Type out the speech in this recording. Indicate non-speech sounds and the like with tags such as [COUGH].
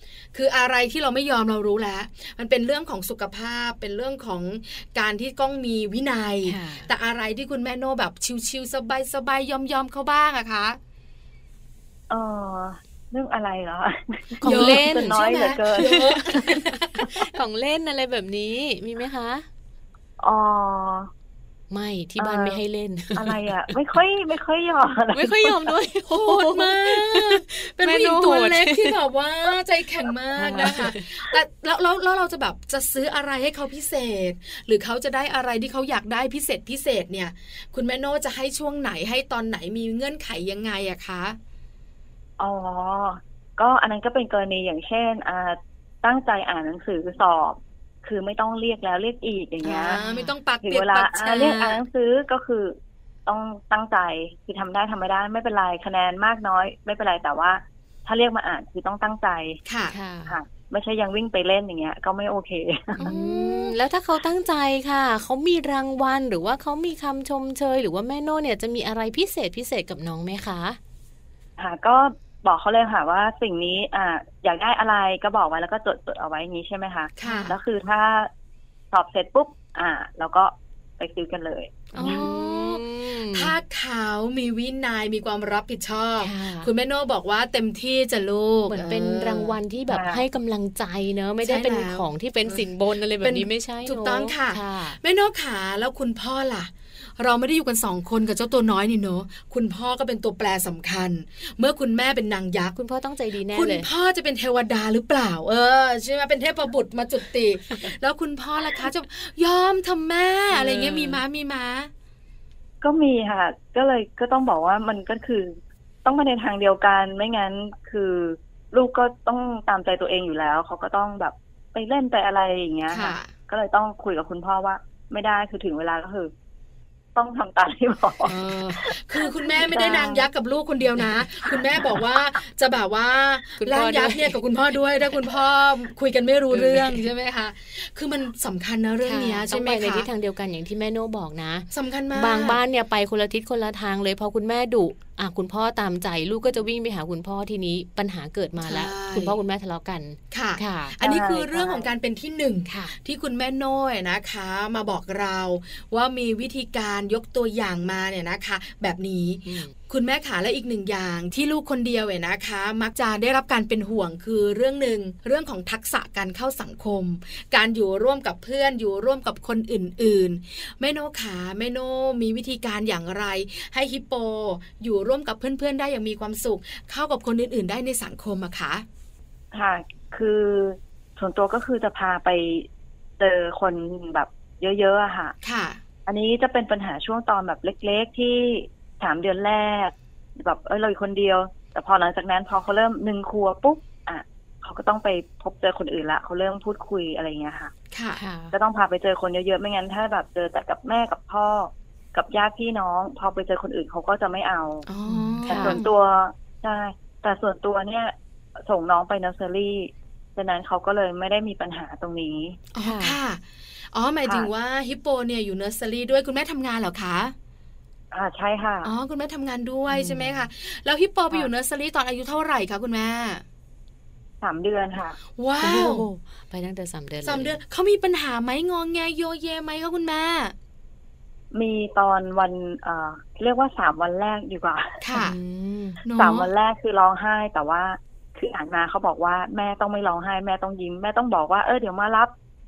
คืออะไรที่เราไม่ยอมเรารู้แล้ว มันเป็นเรื่องของสุขภาพเป็นเรื่องของการที่ต้องมีวินัย ค่ะ แต่อะไรที่คุณแม่โน่แบบชิวๆสบายๆยอมๆเขาบ้างอะคะ เออเรื่องอะไรเหรอ [LAUGHS] คะ ของ เยอะ เล่น จนน้อย ใช่ไห เหลื ม อเกิน ของเล่นอะไรแบบนี้มีไหมคะ อ๋อ ไม่ที่บ้าน เอ่อ ไม่ให้เล่น อะไรอ่ะ ไม่ค่อยไม่ค่อยยอมอะไร ไม่ค่อยยอมด้วยโห โหดมาก [LAUGHS] เป็นผู้หญิงตัวเล็กที่แบบว่าใจแข็งมากนะคะ [LAUGHS] แต่แล้วแล้วแล้วเราจะแบบจะซื้ออะไรให้เขาพิเศษ หรือเขาจะได้อะไรที่เขาอยากได้พิเศษพิเศษเนี่ย คุณแม่โน่จะให้ช่วงไหนให้ตอนไหนมีเงื่อนไขยังไงอะคะ อ๋อ ก็อันนั้นก็เป็นกรณีอย่างเช่นอ่าตั้งใจอ่านหนังสือสอบ คือไม่ต้องเรียกแล้วเรียกอีกอย่างเงี้ย อ่าไม่ต้องปัก ถึง เปียก เวลา ปัก อ่า ชา เรียกอ่านหนังสือก็คือต้องตั้งใจคือทำได้ทำไม่ได้ไม่เป็นไรคะแนนมากน้อย ไม่เป็นไรแต่ว่า ถ้าเรียกมาอ่านคือต้องตั้งใจ ค่ะ ค่ะ ค่ะ ไม่ใช่ยังวิ่งไปเล่นอย่างเงี้ย ก็ไม่โอเค [LAUGHS] อืมแล้วถ้าเขาตั้งใจค่ะเขามีรางวัลหรือว่าเขามีคำชมเชย หรือว่าแม่โน่เนี่ยจะมีอะไรพิเศษพิเศษกับน้องไหมคะ ค่ะ ก็บอกเขาเลยค่ะว่าสิ่งนี้อ่าอยากได้อะไรก็บอกไว้แล้วก็จดจดเอาไว้อย่างนี้ใช่ไหมคะ ค่ะ แล้วคือถ้าสอบเสร็จปุ๊บ อ่า แล้วก็ไปซื้อกันเลย อ๋อ ถ้าเขามีวินัยมีความรับผิดชอบ ค่ะ คุณแม่โน่บอกว่าเต็มที่จะลูก เหมือนเป็นรางวัลที่แบบ ค่ะ ให้กำลังใจเนอะไม่ได้ ใช่ เป็น แล้ว ของที่เป็นสินบนอะไรแบ เป็ บ น นี้ไม่ใช่เน ถูกต้องค่ะ ค่ะ แม่โน่ขาแล้วคุณพ่อล่ะ เราไม่ได้อยู่กันสองคนกับเจ้าตัวน้อยนี่เนอะคุณพ่อก็เป็นตัวแปรสำคัญ เมื่อคุณแม่เป็นนางยักษ์ คุณพ่อต้องใจดีแน่ คุณ เลย พ่อจะเป็นเทวดาหรือเปล่า เออใช่ไหมเป็นเทพบุตรมาจุ [LAUGHS] ติ แล้วคุณพ่อล่ะคะจะยอมทำแม่อะไรเงี้ย เออ มีม้ามีม้า ก็มีค่ะ ก็เลยก็ต้องบอกว่ามันก็คือ ต้องไปในทางเดียวกัน ไม่งั้นคือ ลูกก็ต้องตามใจตัวเองอยู่แล้ว เขาก็ต้องแบบไปเล่นไปอะไรอย่างเงี้ย ค่ะ ก็เลยต้องคุยกับคุณพ่อว่า ไม่ได้คือถึงเวลาก็คือ ต้องทำตามที่บอก [LAUGHS] เออคือคุณแม่ไม่ได้นางยักษ์กับลูกคนเดียวนะ คุณแม่บอกว่าจะแบบว่า คุณพ่ ร่า อง ยัก ด้ ษ์ วย เนี่ยกับคุณพ่อด้วยถ้าคุณพ่อคุยกันไม่รู้เรื่อง [LAUGHS] ใช่ไหมคะคือมันสำคัญนะเรื่องเนี้ย ค่ะ ใช่ไหม ต้องไปในทิศ คะ ทางเดียวกันอย่างที่แม่โน่บอกนะ สำคัญมาก บางบ้านเนี่ยไปคนละทิศคนละทางเลยพอคุณแม่ดุอ่ะคุณพ่อตามใจ ลูกก็จะวิ่งไปหาคุณพ่อทีนี้ปัญหาเกิดมาแล้ว ใช่ คุณพ่อคุณแม่ทะเลาะกัน ค่ะ ค่ะ อันนี้คือ ใช่ เรื่องของการเป็นที่หนึ่ง ค่ะ ที่คุณแม่โน้ยนะคะ มาบอกเราว่ามีวิธีการยกตัวอย่างมาเนี่ยนะคะ แบบนี้คุณแม่ขาและอีกหนึ่งอย่างที่ลูกคนเดียวเนี่ยนะคะ มักจะได้รับการเป็นห่วงคือเรื่องหนึ่งเรื่องของทักษะการเข้าสังคม การอยู่ร่วมกับเพื่อนอยู่ร่วมกับคนอื่นๆแม่โน้ขาแม่โน้มีวิธีการอย่างไร ให้ฮิปโป อยู่ร่วมกับเพื่อนๆ ได้อย่างมีความสุข เข้ากับคนอื่นๆ ได้ในสังคมอะคะ ค่ะ คือส่วนตัวก็คือจะพาไปเจอคนแบบเยอะๆอะค่ะ ค่ะ อันนี้จะเป็นปัญหาช่วงตอนแบบเล็ก ๆ ที่สามเดือนแรก แบบเอ้ยเราอยู่คนเดียว แต่พอหลังจากนั้นพอเขาเริ่มหนึ่งครัวบปุ๊บอ่ะเขาก็ต้องไปพบเจอคนอื่นละเขาเริ่มพูดคุยอะไรอย่างเงี้ยค่ะ ค่ะ ค่ะ ก็ต้องพาไปเจอคนเยอะๆไม่งั้นถ้าแบบเจอแต่กับแม่กับพ่อ กับญาติพี่น้อง พอไปเจอคนอื่นเขาก็จะไม่เอา อ๋อ แต่ ค่ะ ส่วนตัวใช่แต่ส่วนตัวเนี่ย ส่งน้องไปเนอร์เซอรี่ดังนั้นเขาก็เลยไม่ได้มีปัญหาตรงนี้ อ๋อ ค่ะ ค่ะ อ๋อ หมายถึง ค่ะ ว่าฮิปโปเนี่ยอยู่เนอร์เซอรี่ด้วยคุณแม่ทำงานเหรอคะ อ่าใช่ค่ะ อ๋อ คุณแม่ทำงานด้วย อืม ใช่ไหมคะ แล้วฮิปโปไป ค่ะ อยู่เนอร์เซอรี่ตอนอายุเท่าไหร่คะคุณแม่ สามเดือนค่ะ ว้า โอ้ ว โหไปตั้งแต่สามเดือนลย สามเดือนเขามีปัญหาไหมงองแงโยเยไหมคะคุณแม่ มีตอนวันเอ่อเรียกว่าสามวันแรกดีกว่า ค่ะ อืม เนอะ สามวันแรกคือร้องไห้แต่ว่าคืออ่านมาเขาบอกว่าแม่ต้องไม่ร้องไห้แม่ต้องยิ้มแม่ต้องบอกว่าเออเดี๋ยวมารับ